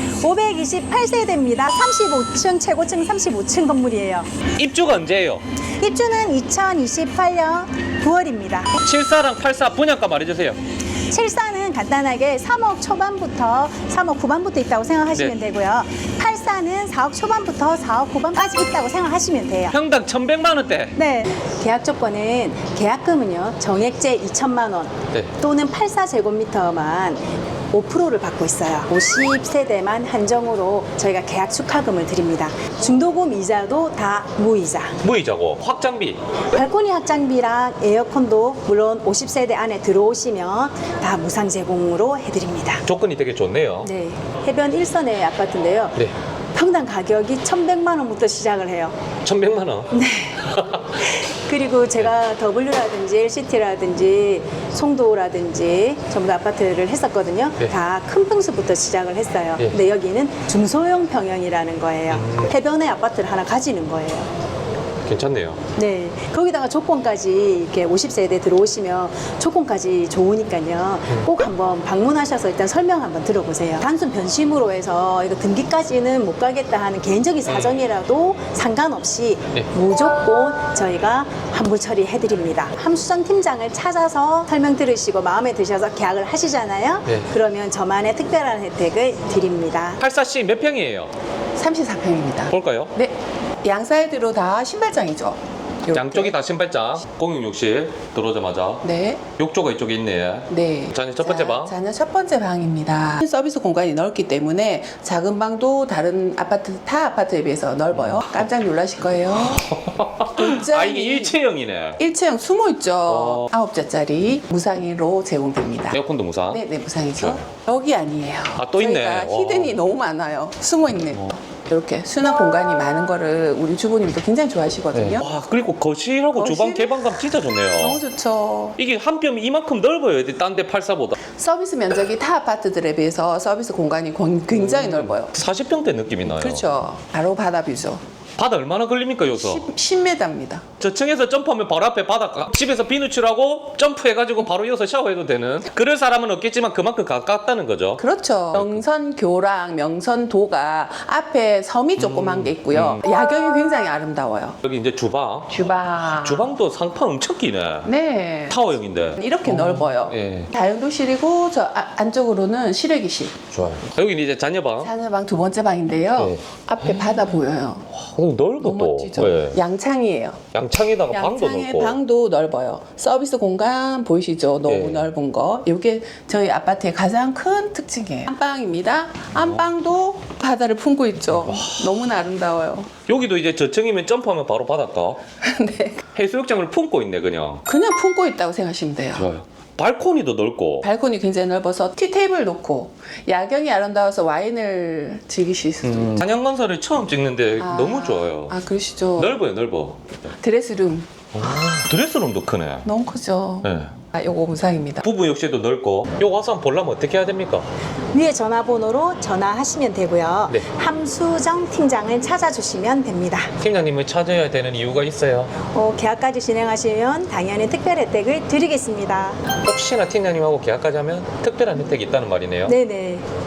528세대입니다. 35층, 최고층 35층 건물이에요. 입주가 언제예요? 입주는 2028년 9월입니다. 74랑 84 분양가 말해주세요. 74는 간단하게 3억 초반부터 3억 후반부터 있다고 생각하시면 네. 되고요. 84는 4억 초반부터 4억 후반까지 있다고 생각하시면 돼요. 평당 1,100만 원대. 네. 계약 조건은 계약금은요. 정액제 2천만 원 네. 또는 84제곱미터만 5%를 받고 있어요. 50세대만 한정으로 저희가 계약 축하금을 드립니다. 중도금 이자도 다 무이자. 무이자고 확장비. 발코니 확장비랑 에어컨도 물론 50세대 안에 들어오시면 다 무상 제공으로 해드립니다. 조건이 되게 좋네요. 네. 해변 1선의 아파트인데요. 네. 평당 가격이 1,100만 원부터 시작을 해요. 1,100만 원. 네. 그리고 제가 W라든지 LCT라든지 송도라든지 전부 다 아파트를 했었거든요. 네. 다 큰 평수부터 시작을 했어요. 네. 근데 여기는 중소형 평형이라는 거예요. 음. 해변에 아파트를 하나 가지는 거예요. 괜찮네요. 네. 거기다가 조건까지 이렇게 50세대 들어오시면 조건까지 좋으니까요. 음. 꼭 한번 방문하셔서 일단 설명 한번 들어보세요. 단순 변심으로 해서 이거 등기까지는 못 가겠다 하는 개인적인 사정이라도 상관없이 네. 무조건 저희가 환불 처리해 드립니다. 함수정 팀장을 찾아서 설명 들으시고 마음에 드셔서 계약을 하시잖아요. 네. 그러면 저만의 특별한 혜택을 드립니다. 84C 몇 평이에요? 34평입니다. 볼까요? 네. 양 사이드로 다 신발장이죠. 이렇게. 양쪽이 다 신발장. 공용 욕실 들어오자마자 네. 욕조가 이쪽에 있네. 네. 자녀 첫 번째 자, 방. 자녀 첫 번째 방입니다. 서비스 공간이 넓기 때문에 작은 방도 다른 아파트 타 아파트에 비해서 넓어요. 깜짝 놀라실 거예요. 아 이게 일체형이네. 일체형 숨어 있죠. 어. 아홉 자짜리 무상으로 제공됩니다. 에어컨도 무상. 네, 네, 무상이죠. 좋아요. 여기 아니에요. 아, 또 있네. 저희가. 히든이 너무 많아요. 숨어 있는. 이렇게 수납 공간이 많은 거를 우리 주부님도 굉장히 좋아하시거든요. 와 그리고 거실하고 주방 거실? 개방감 진짜 좋네요. 너무 좋죠. 이게 한 뼘이 이만큼 넓어요. 딴 데 84보다. 서비스 면적이 타 아파트들에 비해서 서비스 공간이 권- 굉장히 넓어요. 40평대 느낌이 나요. 그렇죠. 바로 바다 뷰죠. 바다 얼마나 걸립니까 여기서? 10m입니다. 저층에서 점프하면 바로 앞에 바닷가. 집에서 비누칠하고 점프해가지고 바로 이어서 샤워해도 되는. 그럴 사람은 없겠지만 그만큼 가깝다는 거죠. 그렇죠. 명선 교랑, 명선 도가 앞에 섬이 조그만 게 있고요. 야경이 굉장히 아름다워요. 여기 이제 주방. 주방. 주방도 상판 엄청 끼네. 네. 타워형인데. 이렇게 넓어요. 예. 다용도실이고 저 아- 안쪽으로는 실외기실. 좋아요. 여기는 이제 자녀방. 자녀방 두 번째 방인데요. 네. 앞에 바다 보여요. 어, 넓어 너무 또. 멋지죠. 예. 양창이에요. 양창에다가 방도 양창의. 방도 넓어요. 서비스 공간 보이시죠? 너무 네. 넓은 거. 이게 저희 아파트의 가장 큰 특징이에요. 안방입니다. 안방도 바다를 품고 있죠. 너무나 아름다워요. 여기도 이제 저층이면 점프하면 바로 바닷가. 네. 해수욕장을 품고 있네 그냥. 그냥 품고 있다고 생각하시면 돼요. 좋아요. 발코니도 넓고. 발코니 굉장히 넓어서 티테이블 놓고 야경이 아름다워서 와인을 즐기실 수 있어요. 단양건설을 처음 찍는데 아. 너무 좋아요. 아 그러시죠. 넓어요, 넓어. 드레스룸 드레스룸도 크네. 너무 크죠. 네. 아 요거 무상입니다. 부부 욕실도 넓고. 요 와서 한번 보려면 어떻게 해야 됩니까? 위에 전화번호로 전화하시면 되고요. 네. 함수정 팀장을 찾아주시면 됩니다. 팀장님을 찾아야 되는 이유가 있어요. 어, 계약까지 진행하시면 당연히 특별 혜택을 드리겠습니다. 혹시나 팀장님하고 계약까지 하면 특별한 혜택이 있다는 말이네요. 네네.